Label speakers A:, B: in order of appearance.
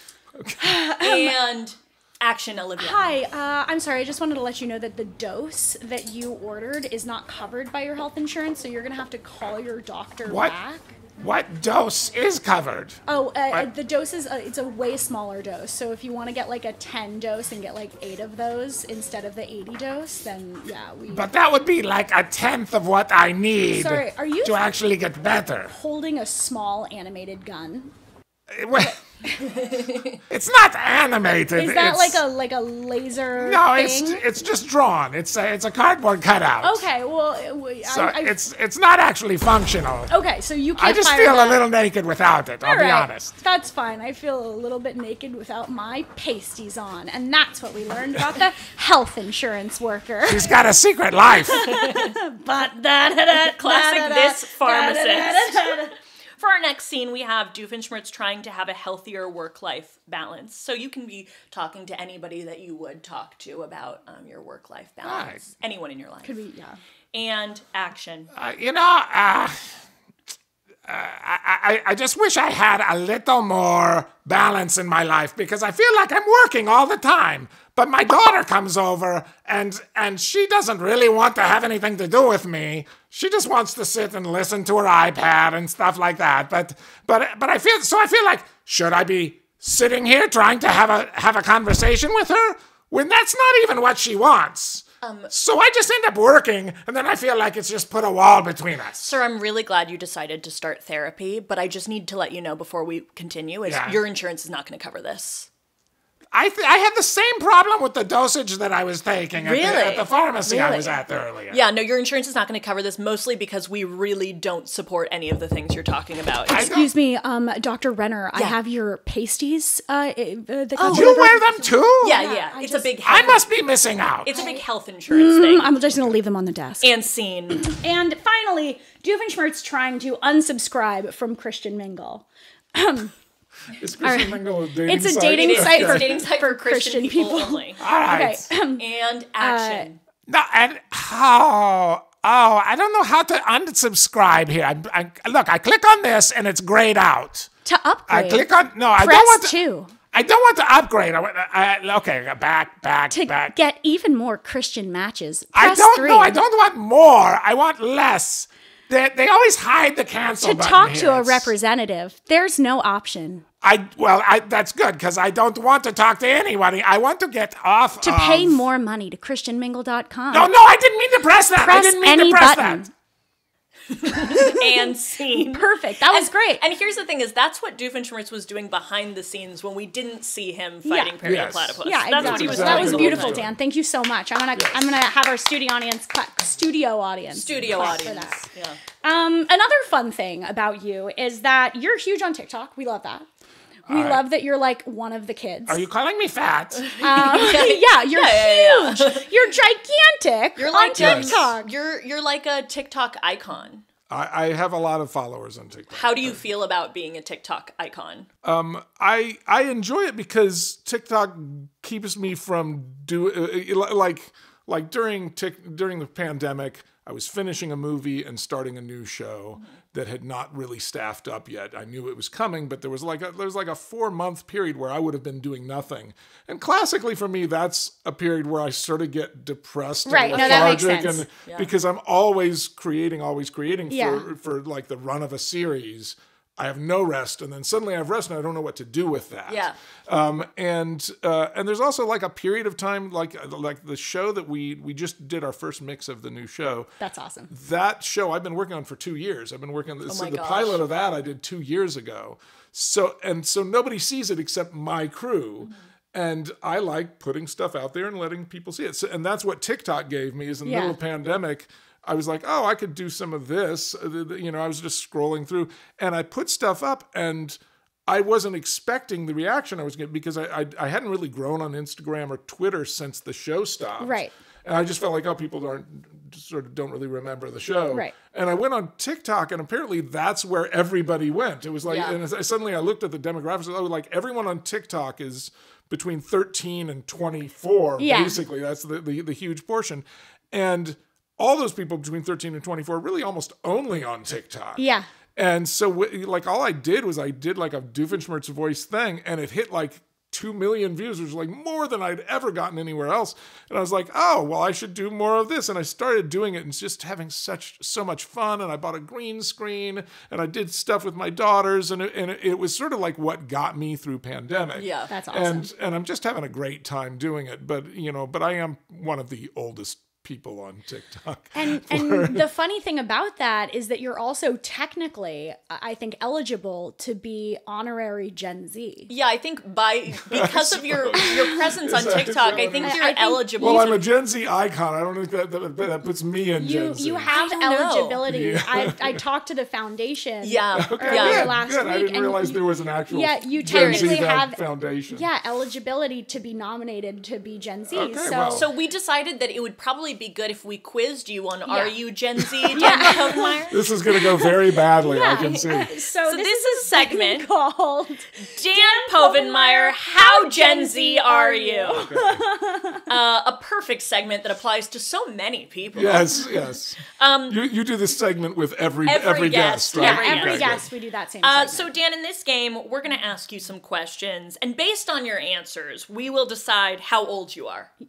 A: and action, Olivia.
B: Hi, uh, I'm sorry. I just wanted to let you know that the dose that you ordered is not covered by your health insurance, so you're gonna have to call your doctor
C: What?
B: back.
C: What dose is covered?
B: Oh, uh, the dose is uh, it's a way smaller dose. So if you want to get like a 10 dose and get like eight of those instead of the 80 dose, then yeah, we
C: But that would be like a tenth of what I need
B: Sorry, are you-
C: to actually get better.
B: holding a small animated gun.
C: Well, it's not animated.
B: Is that
C: it's,
B: like a like a laser
C: no?
B: thing?
C: It's it's just drawn. It's a it's a cardboard cutout.
B: okay. Well, it w-
C: So
B: I, I,
C: it's it's not actually functional.
B: okay. So you can't.
C: I just
B: fire
C: feel
B: that.
C: a little naked without it. I'll
B: All
C: be honest.
B: That's fine. I feel a little bit naked without my pasties on, and that's what we learned about the health insurance worker.
C: She's got a secret life.
B: But da, da, da,
A: Classic
B: da, da,
A: this
B: da,
A: pharmacist. For our next scene, we have Doofenshmirtz trying to have a healthier work-life balance. So you can be talking to anybody that you would talk to about um, your work-life balance.
C: Right.
A: Anyone in your life.
B: Could be, yeah.
A: And action.
C: Uh, you know, uh, I, I, just wish I had a little more balance in my life because I feel like I'm working all the time. But my daughter comes over and and she doesn't really want to have anything to do with me. She just wants to sit and listen to her iPad and stuff like that. But but but I feel so I feel like should I be sitting here trying to have a have a conversation with her when that's not even what she wants? Um, so I just end up working, and then I feel like it's just put a wall between us.
A: Sir, I'm really glad you decided to start therapy, but I just need to let you know before we continue is
C: Yeah.
A: your insurance is not going to cover this.
C: I th- I had the same problem with the dosage that I was taking at, the, at the pharmacy I was at earlier.
A: Yeah, no, your insurance is not going to cover this mostly because we really don't support any of the things you're talking about.
B: Excuse me, um, Dr. Renner. I have your pasties. Uh, uh, the
A: Oh.
C: You wear them too?
A: yeah,
B: yeah,
A: yeah, it's
B: just-
A: a big Health, I
C: must be missing out.
A: it's a big health insurance thing.
B: I'm just gonna leave them on the desk.
A: And scene.
B: And finally, Doofenshmirtz trying to unsubscribe from Christian Mingle.
D: Is Christian Mingle a dating
B: It's a dating
A: It is
B: site for-
A: dating site for,
B: for
A: Christian,
B: Christian
A: people,
B: people.
A: only.
C: All right.
B: Okay.
A: Um, and uh, action.
C: No, and oh, oh, I don't know how to unsubscribe here. I, I, look, I click on this and it's grayed out.
B: to upgrade, I
C: click on no, I
B: Press
C: don't want to.
B: two
C: I don't want to upgrade. I, want- I, okay, back, back,
B: to
C: back.
B: get even more Christian matches.
C: I don't know. I don't want more. I want less. They, they always hide the cancel
B: to talk to a representative. There's no option
C: I well, I, that's good because I don't want to talk to anybody. I want to get off
B: to
C: of-
B: pay more money to ChristianMingle.com.
C: No, no, I didn't mean to press that. I didn't mean
B: any
C: to press
B: button.
C: that.
A: and scene.
B: Perfect. That was
A: And-
B: great.
A: And here's the thing: is that's what Doofenshmirtz was doing behind the scenes when we didn't see him fighting
B: Yeah.
A: Perry
C: Yes.
A: and Platypus.
B: yeah,
A: that's
B: exactly.
A: what he was
B: that was beautiful. Dan. Thank you so much. I'm gonna I'm gonna have our studio audience clap, studio audience
A: Studio
B: clap for
A: audience.
B: that.
A: Yeah.
B: Um, another fun thing about you is that you're huge on TikTok. We love that. We love that you're like one of the kids.
C: Are you calling me fat?
B: yeah, you're
A: Yeah, yeah,
B: huge. You're gigantic.
A: You're like a-
B: TikTok.
A: You're you're like a TikTok icon.
D: I, I have a lot of followers on TikTok.
A: How do you feel about being a TikTok icon?
D: Um, I I enjoy it because TikTok keeps me from do uh, like like during tick during the pandemic. I was finishing a movie and starting a new show mm-hmm. that had not really staffed up yet. I knew it was coming, but there was like a there was like a four month period where I would have been doing nothing. And classically for me, that's a period where I sort of get depressed, and
B: Right, no, that makes
D: lethargic
B: sense.
D: and because I'm always creating, always creating
B: Yeah.
D: for for like the run of a series. I have no rest, and then suddenly I have rest, and I don't know what to do with that.
A: Yeah.
D: Um, and uh, and there's also like a period of time, like like the show that we we just did our first mix of the new show.
B: That's awesome.
D: That show I've been working on for two years. I've been working on this.
A: Oh my
D: the
A: gosh.
D: pilot of that I did two years ago. So and so nobody sees it except my crew.
A: Mm-hmm.
D: And I like putting stuff out there and letting people see it. So, and that's what TikTok gave me is in the
B: Yeah.
D: middle of the pandemic. I was like, oh, I could do some of this. Uh, You know, I was just scrolling through and I put stuff up and I wasn't expecting the reaction I was getting because I, I, I hadn't really grown on Instagram or Twitter since the show stopped.
B: Right.
D: And I just felt like, oh, people aren't sort of don't really remember the show.
B: Right.
D: And I went on TikTok, and apparently that's where everybody went. It was like,
A: Yeah.
D: and as- suddenly I looked at the demographics. Oh, like everyone on TikTok is between 13 and 24.
B: Yeah.
D: Basically, that's the, the the huge portion, and all those people between 13 and 24 are really almost only on TikTok.
B: Yeah.
D: And so, like, all I did was I did like a Doofenshmirtz voice thing, and it hit like two million views, which was like more than I'd ever gotten anywhere else. And I was like, oh, well, I should do more of this. And I started doing it and just having such so much fun. And I bought a green screen, and I did stuff with my daughters, and it, and it, it was sort of like what got me through pandemic.
A: Yeah.
B: That's awesome.
D: And and I'm just having a great time doing it. But you know, but I am one of the oldest people on TikTok.
B: And and the funny thing about that is that you're also technically, I think, eligible to be honorary Gen Z.
A: Yeah, I think by because of your your presence on TikTok, I think you're
B: I think-
A: eligible.
D: Well, I'm a Gen Z icon. I don't think that that, that puts me in
B: You
D: Gen Z.
B: you have
A: don't know.
B: eligibility. I I talked to the foundation.
A: yeah,
D: Okay,
A: yeah.
B: last
D: good. I
B: week,
D: didn't
B: and
D: realize
B: you-
D: there was an actual
B: Yeah, you
D: Gen Z
B: technically have-
D: foundation.
B: Yeah, eligibility to be nominated to be Gen Z.
D: Okay,
B: so
D: well.
A: So we decided that it would probably be good if we quizzed you on Are you Gen Z, Dan
B: Yeah.
D: This is going to go very badly. I can see.
B: so,
A: So
B: this,
A: this
B: is
A: is segment
B: called
A: Dan Povenmire, how Gen Z are you? uh, a perfect segment that applies to so many people.
D: Yes, yes. Um, you you do this segment with every
A: Every
D: every,
A: guest,
D: guest, right?
B: yeah,
A: Every
B: every
D: Okay,
B: guest we do that same.
A: Uh,
B: segment.
A: so, Dan, in this game, we're going to ask you some questions, and based on your answers, we will decide how old you are.